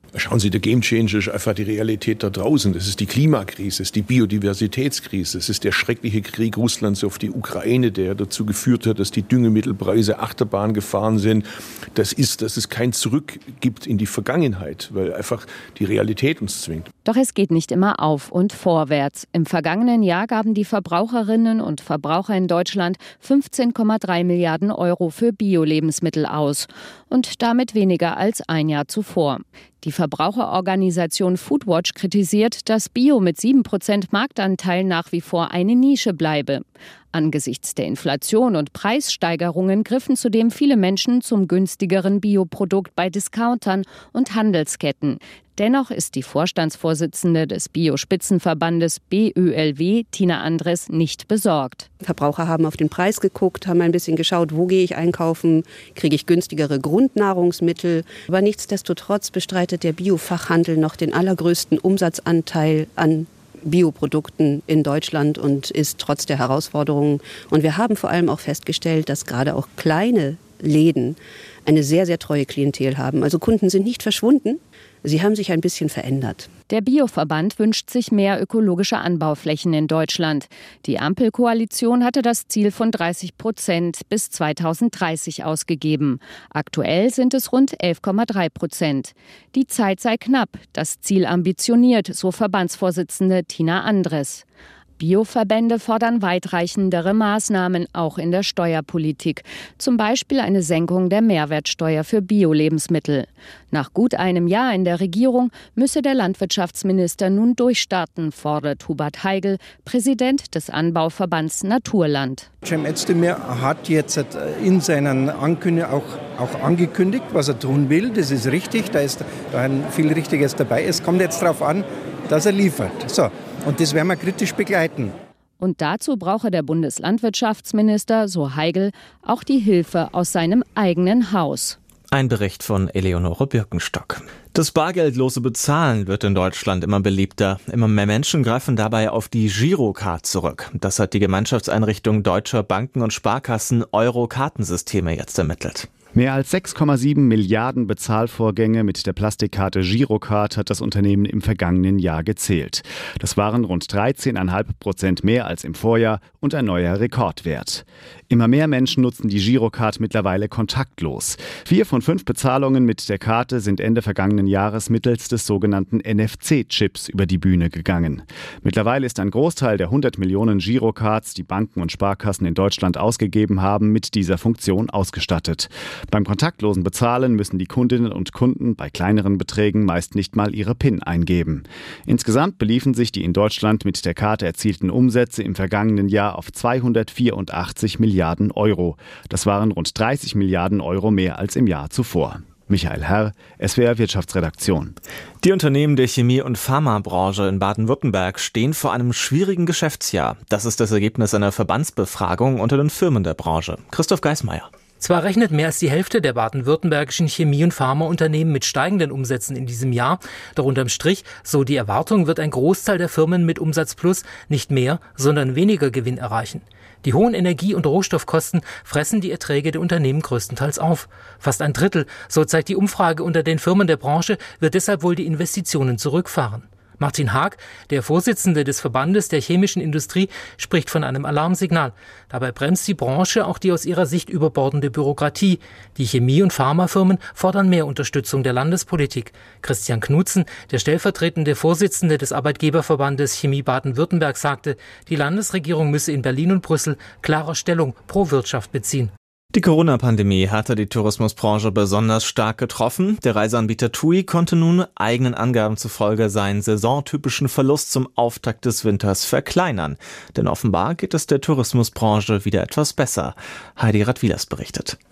Schauen Sie, der Game Changer ist einfach die Realität da draußen. Das ist die Klimakrise, ist die Biodiversitätskrise, es ist der schreckliche Krieg Russlands auf die Ukraine, der dazu geführt hat, dass die Düngemittelpreise Achterbahn gefahren sind. Das ist, dass es kein Zurück gibt in die Vergangenheit, weil einfach die Realität uns zwingt. Doch es geht nicht immer auf und vorwärts. Im vergangenen Jahr gaben die Verbraucherinnen und Verbraucher in Deutschland 15,3 Milliarden Euro für Bio-Lebensmittel aus und damit weniger als ein Jahr zuvor. Die Verbraucherorganisation Foodwatch kritisiert, dass Bio mit 7% Marktanteil nach wie vor eine Nische bleibe. Angesichts der Inflation und Preissteigerungen griffen zudem viele Menschen zum günstigeren Bioprodukt bei Discountern und Handelsketten. Dennoch ist die Vorstandsvorsitzende des Bio-Spitzenverbandes BÖLW, Tina Andres, nicht besorgt. Verbraucher haben auf den Preis geguckt, haben ein bisschen geschaut, wo gehe ich einkaufen, kriege ich günstigere Grundnahrungsmittel. Aber nichtsdestotrotz bestreitet der Biofachhandel noch den allergrößten Umsatzanteil an Bioprodukten in Deutschland und ist trotz der Herausforderungen. Und wir haben vor allem auch festgestellt, dass gerade auch kleine Läden eine sehr, sehr treue Klientel haben. Also Kunden sind nicht verschwunden, Sie haben sich ein bisschen verändert. Der Bioverband wünscht sich mehr ökologische Anbauflächen in Deutschland. Die Ampelkoalition hatte das Ziel von 30 Prozent bis 2030 ausgegeben. Aktuell sind es rund 11,3 Prozent. Die Zeit sei knapp, das Ziel ambitioniert, so Verbandsvorsitzende Tina Andres. Bioverbände fordern weitreichendere Maßnahmen auch in der Steuerpolitik, zum Beispiel eine Senkung der Mehrwertsteuer für Bio-Lebensmittel. Nach gut einem Jahr in der Regierung müsse der Landwirtschaftsminister nun durchstarten, fordert Hubert Heigl, Präsident des Anbauverbands Naturland. Cem Özdemir hat jetzt in seinen Ankündigungen auch, auch angekündigt, was er tun will. Das ist richtig, da ist da viel Richtiges dabei. Es kommt jetzt darauf an, dass er liefert. So, und das werden wir kritisch begleiten. Und dazu brauche der Bundeslandwirtschaftsminister, so Heigel, auch die Hilfe aus seinem eigenen Haus. Ein Bericht von Eleonore Birkenstock. Das bargeldlose Bezahlen wird in Deutschland immer beliebter. Immer mehr Menschen greifen dabei auf die Girocard zurück. Das hat die Gemeinschaftseinrichtung deutscher Banken und Sparkassen Euro-Kartensysteme jetzt ermittelt. Mehr als 6,7 Milliarden Bezahlvorgänge mit der Plastikkarte Girocard hat das Unternehmen im vergangenen Jahr gezählt. Das waren rund 13,5 Prozent mehr als im Vorjahr und ein neuer Rekordwert. Immer mehr Menschen nutzen die Girocard mittlerweile kontaktlos. Vier von fünf Bezahlungen mit der Karte sind Ende vergangenen Jahres mittels des sogenannten NFC-Chips über die Bühne gegangen. Mittlerweile ist ein Großteil der 100 Millionen Girocards, die Banken und Sparkassen in Deutschland ausgegeben haben, mit dieser Funktion ausgestattet. Beim kontaktlosen Bezahlen müssen die Kundinnen und Kunden bei kleineren Beträgen meist nicht mal ihre PIN eingeben. Insgesamt beliefen sich die in Deutschland mit der Karte erzielten Umsätze im vergangenen Jahr auf 284 Milliarden Euro. Das waren rund 30 Milliarden Euro mehr als im Jahr zuvor. Michael Herr, SWR Wirtschaftsredaktion. Die Unternehmen der Chemie- und Pharmabranche in Baden-Württemberg stehen vor einem schwierigen Geschäftsjahr. Das ist das Ergebnis einer Verbandsbefragung unter den Firmen der Branche. Christoph Geismeier. Zwar rechnet mehr als die Hälfte der baden-württembergischen Chemie- und Pharmaunternehmen mit steigenden Umsätzen in diesem Jahr, doch unterm Strich, so die Erwartung, wird ein Großteil der Firmen mit Umsatz plus nicht mehr, sondern weniger Gewinn erreichen. Die hohen Energie- und Rohstoffkosten fressen die Erträge der Unternehmen größtenteils auf. Fast ein Drittel, so zeigt die Umfrage unter den Firmen der Branche, wird deshalb wohl die Investitionen zurückfahren. Martin Haag, der Vorsitzende des Verbandes der chemischen Industrie, spricht von einem Alarmsignal. Dabei bremst die Branche auch die aus ihrer Sicht überbordende Bürokratie. Die Chemie- und Pharmafirmen fordern mehr Unterstützung der Landespolitik. Christian Knutzen, der stellvertretende Vorsitzende des Arbeitgeberverbandes Chemie Baden-Württemberg, sagte, die Landesregierung müsse in Berlin und Brüssel klarer Stellung pro Wirtschaft beziehen. Die Corona-Pandemie hatte die Tourismusbranche besonders stark getroffen. Der Reiseanbieter TUI konnte nun eigenen Angaben zufolge seinen saisontypischen Verlust zum Auftakt des Winters verkleinern. Denn offenbar geht es der Tourismusbranche wieder etwas besser. Heidi Radwilas berichtet.